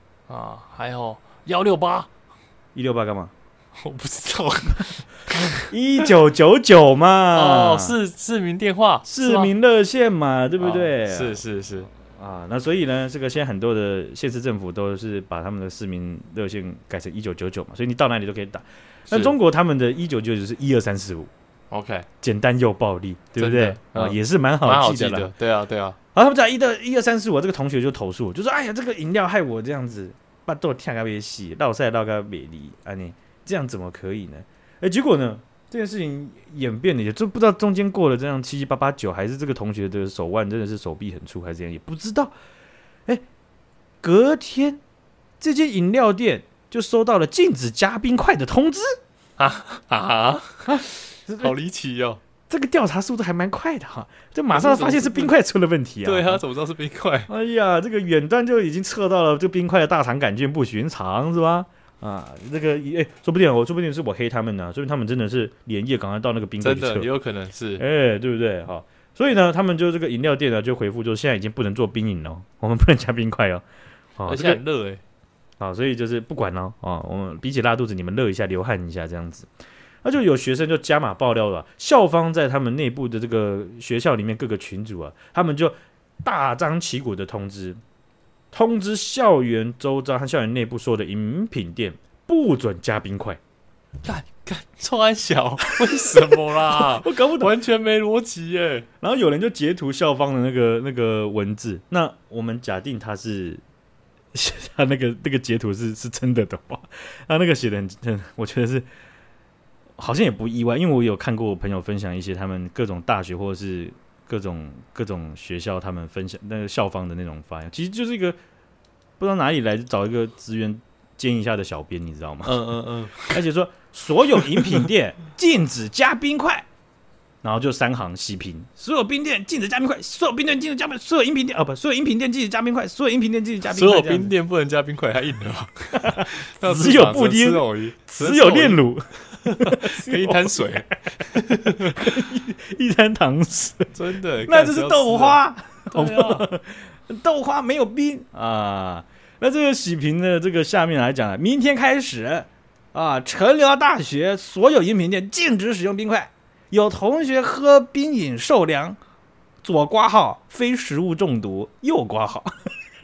啊，还有幺六八，一六八干嘛？我不知道。一九九九嘛，哦，市市民电话，啊市吗民热线嘛，对不对？哦是是是，啊，那所以呢，这个现在很多的县市政府都是把他们的市民热线改成一九九九嘛，所以你到哪里都可以打。那是中国他们的一九九九是一二三四五， OK，简单又暴力，对不真对的？嗯啊，也是蛮蛮好好记记的啦。的，对啊，对啊，然后他们讲一的一二三四五，我这个同学就投诉，就说：“哎呀，这个饮料害我这样子，把豆跳个别细，绕赛绕个别离，啊你这样怎么可以呢？”哎，结果呢，这件事情演变了，也就不知道中间过了这样七七八八九，还是这个同学的手腕真的是手臂很粗，还是怎样，也不知道。哎，隔天这间饮料店就收到了禁止加冰块的通知，啊， 好离奇 哦。这个调查速度还蛮快的哈，这马上发现是冰块出了问题啊！对啊，怎么知道是冰 块？哎呀，这个远端就已经测到了，这冰块的大肠杆菌不寻常是吧？啊，那个哎，说不定我说不定是我黑他们呢、说不定他们真的是连夜赶快到那个冰柜真去的测也，有可能是哎，对不对？哈、所以呢，他们就这个饮料店呢就回复，就现在已经不能做冰饮了，我们不能加冰块哦。哦，而这且个很热哎、 啊，所以就是不管了啊，我们比起拉肚子，你们热一下，流汗一下这样子。那就有学生就加码爆料了，校方在他们内部的这个学校里面各个群组啊，他们就大张旗鼓的通知，通知校园周遭和校园内部所有的饮品店不准加冰块。干干臭安小，为什 么啦？我搞不懂。完全没逻辑耶！然后有人就截图校方的那个那个文字，那我们假定他是 他那个那个截图是是真的的话，他那个写的很很，我觉得是好像也不意外，因为我有看过我朋友分享一些他们各种大学或者是各种各种学校他们分享那个校方的那种发言，其实就是一个不知道哪里来找一个职员兼一下的小编，你知道吗？嗯嗯嗯，而且说所有饮品店禁止加冰块，然后就三行细拼：所有冰店禁止加冰块，所有冰店禁止加冰，所有饮品店啊不，所有饮品店禁止加冰块，所有饮品店禁止加冰所块，有这样子冰店不能加冰块，太硬了 吧？那只有布丁只能吃藕泥只有炼乳， 可以一滩水， 一滩糖水，真的。 那干就是豆腐，花，谁 要吃啊对啊，豆花没有冰啊。那这个喜评的这个下面来讲，啊明天开始啊，陈辽大学所有饮品店禁止使用冰块，有同学喝冰饮受凉，左挂号非食物中毒，右挂号。